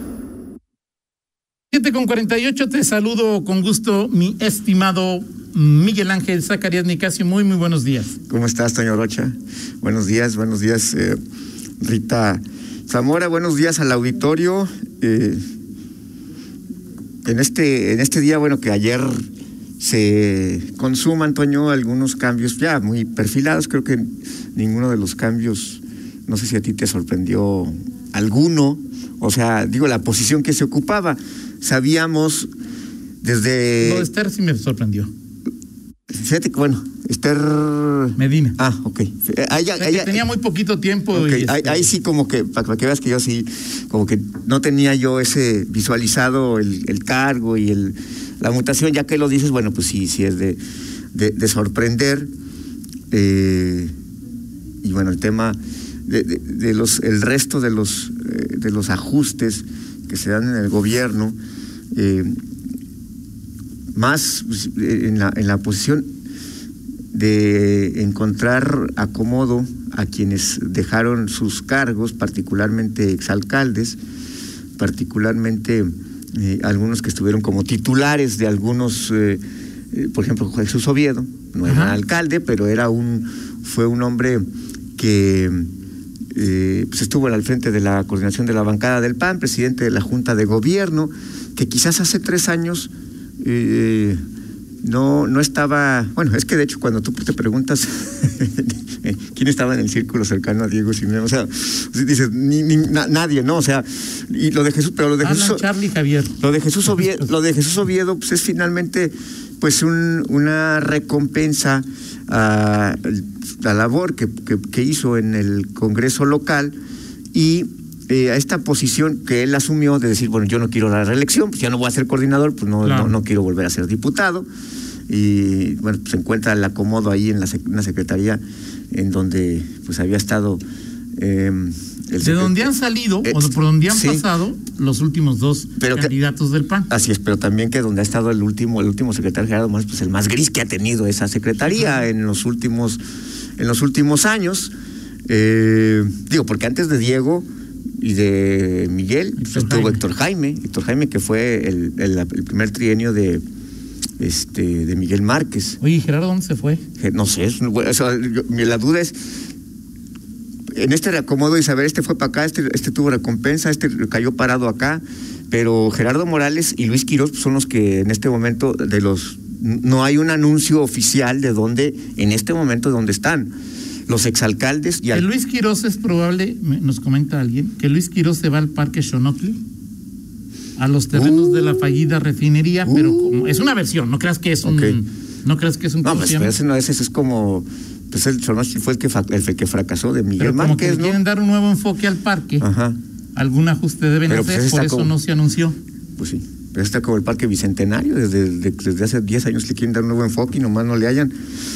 7 con 48, te saludo con gusto, mi estimado Miguel Ángel Zacarías Nicasio. Muy, muy buenos días. ¿Cómo estás, Toño Rocha? Buenos días, buenos días, eh, Rita Zamora. Buenos días al auditorio. Eh, en, este, en este día, bueno, que ayer se consuman, Toño, algunos cambios ya muy perfilados. Creo que ninguno de los cambios, no sé si a ti te sorprendió alguno. O sea, digo, la posición que se ocupaba sabíamos desde... De Esther sí me sorprendió. Fíjate que, bueno, Esther... Medina. Ah, ok. Tenía muy poquito tiempo. Okay. Y ahí, este... ahí, sí como que, para que veas que yo sí, como que no tenía yo ese visualizado el, el cargo y el, la mutación, ya que lo dices, bueno, pues sí, sí es de, de, de sorprender. Eh, y bueno, el tema de, los, el resto de los, eh, de los ajustes que se dan en el gobierno, eh, más pues, en, la, en la posición de encontrar acomodo a quienes dejaron sus cargos, particularmente exalcaldes, particularmente eh, algunos que estuvieron como titulares de algunos, eh, eh, por ejemplo, Jesús Oviedo, no era Ajá. alcalde, pero era un, fue un hombre que eh, pues estuvo al frente de la coordinación de la bancada del PAN, presidente de la Junta de Gobierno, que quizás hace tres años eh, no, no estaba, bueno, es que de hecho cuando tú te preguntas quién estaba en el círculo cercano a Diego Simeón, o sea, dices, ni, ni, na, nadie, ¿no? O sea, y lo de Jesús, pero lo de Alan Jesús, Charlie Javier. Lo de Jesús Oviedo, lo de Jesús Oviedo, pues es finalmente pues un, una recompensa a la labor que, que, que, hizo en el Congreso local y eh, a esta posición que él asumió de decir, bueno, yo no quiero la reelección, pues ya no voy a ser coordinador, pues no, claro. no, no, quiero volver a ser diputado. Y bueno, pues se encuentra el acomodo ahí en la una secretaría en donde pues había estado. Eh, de donde han salido eh, o por donde han sí, pasado los últimos dos pero candidatos que, del PAN. Así es, pero también que donde ha estado el último, el último secretario Gerardo Morales, pues el más gris que ha tenido esa secretaría en los últimos, en los últimos años. Eh, digo, porque antes de Diego y de Miguel estuvo Jaime. Héctor Jaime, Héctor Jaime que fue el, el, el primer trienio de este de Miguel Márquez. Oye, Gerardo, ¿dónde se fue? No sé, o sea, la duda es en este reacomodo y saber, este fue para acá, este, este tuvo recompensa, este cayó parado acá, pero Gerardo Morales y Luis Quiroz son los que en este momento de los no hay un anuncio oficial de dónde en este momento dónde están los exalcaldes y al... Luis Quiroz es probable, nos comenta alguien, que Luis Quiroz se va al Parque Xonotli a los terrenos uh, de la fallida refinería, uh, pero como, es una versión, no creas que es un okay. no creas que es un No, pues, ese no es, ese es como pues el Xonotli fue el que, el que fracasó de Miguel pero como Márquez, que ¿no? quieren dar un nuevo enfoque al parque. Ajá. Algún ajuste deben pero hacer, pues por eso como, no se anunció. Pues sí. Está como el Parque Bicentenario, desde, desde hace 10 años le quieren dar un nuevo enfoque y nomás no le hayan.